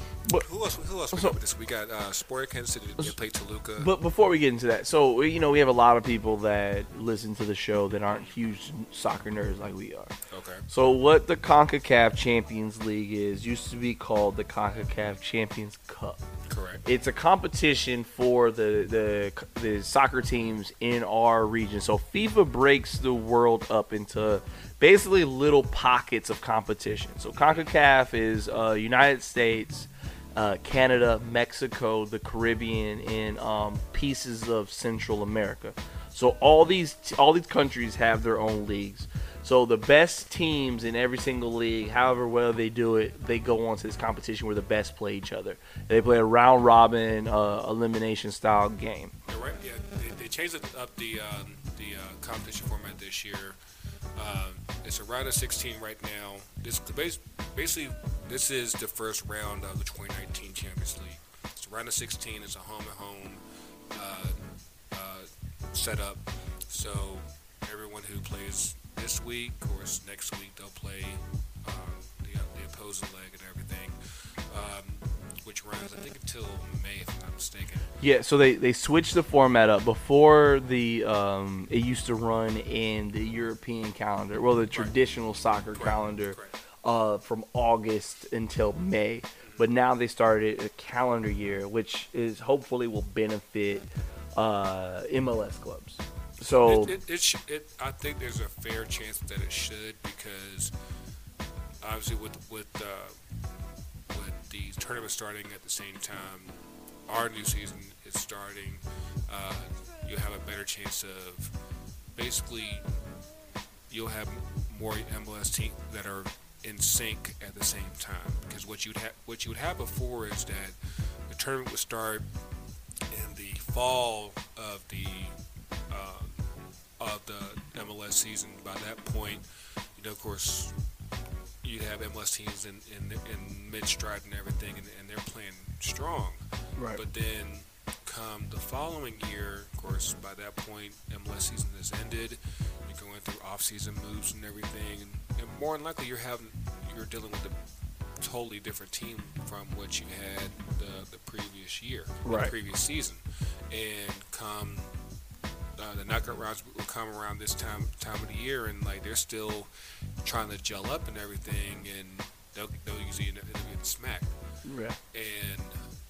But- who else? Who else we got with this? We got uh, Sporting Kansas City. They played Toluca. But before we get into that, so we- you know we have a lot of people that listen to the show that aren't huge soccer nerds like we are. okay. So what the CONCACAF Champions League is used to be called the CONCACAF Champions Cup. Correct. it's a competition for the, the the soccer teams in our region. So FIFA breaks the world up into basically little pockets of competition. So CONCACAF is uh, United States, uh, Canada, Mexico, the Caribbean, and um, pieces of Central America. So all these all these countries have their own leagues. So the best teams in every single league, however well they do it, they go on to this competition where the best play each other. They play a round robin uh, elimination style game. You're right. Yeah, they, they changed it up the um, the uh, competition format this year. Um, it's a round of 16 right now. This bas- basically this is the first round of the 2019 Champions League. It's a round of 16. It's a home and home uh, uh, setup. So everyone who plays this week or s- next week, they'll play um, the, the opposing leg and everything, um, which runs I think until May, if I'm not mistaken. Yeah, so they, they switched the format up. Before the um, it used to run in the European calendar, well the traditional soccer calendar, Correct. uh, from August until May. But now they started a calendar year, which is hopefully will benefit uh, MLS clubs. So It, it, it, sh- it, I think there's a fair chance that it should because obviously with with uh, with the tournament starting at the same time, our new season is starting. Uh, you have a better chance of basically you'll have more MLS teams that are in sync at the same time because what you'd have what you would have before is that the tournament would start in the fall of the um, of the MLS season. By that point, you know, of course, you'd have MLS teams in in, in mid stride and everything, and, and they're playing strong. Right. But then come the following year, of course, by that point, MLS season has ended. You're going through off season moves and everything, and, and more than likely, you're having you're dealing with a totally different team from what you had the, the previous year, Right. the previous season, and come uh, the knockout rounds will come around this time time of the year, and like they're still trying to gel up and everything, and they'll, they'll usually end up they'll get smacked. yeah. And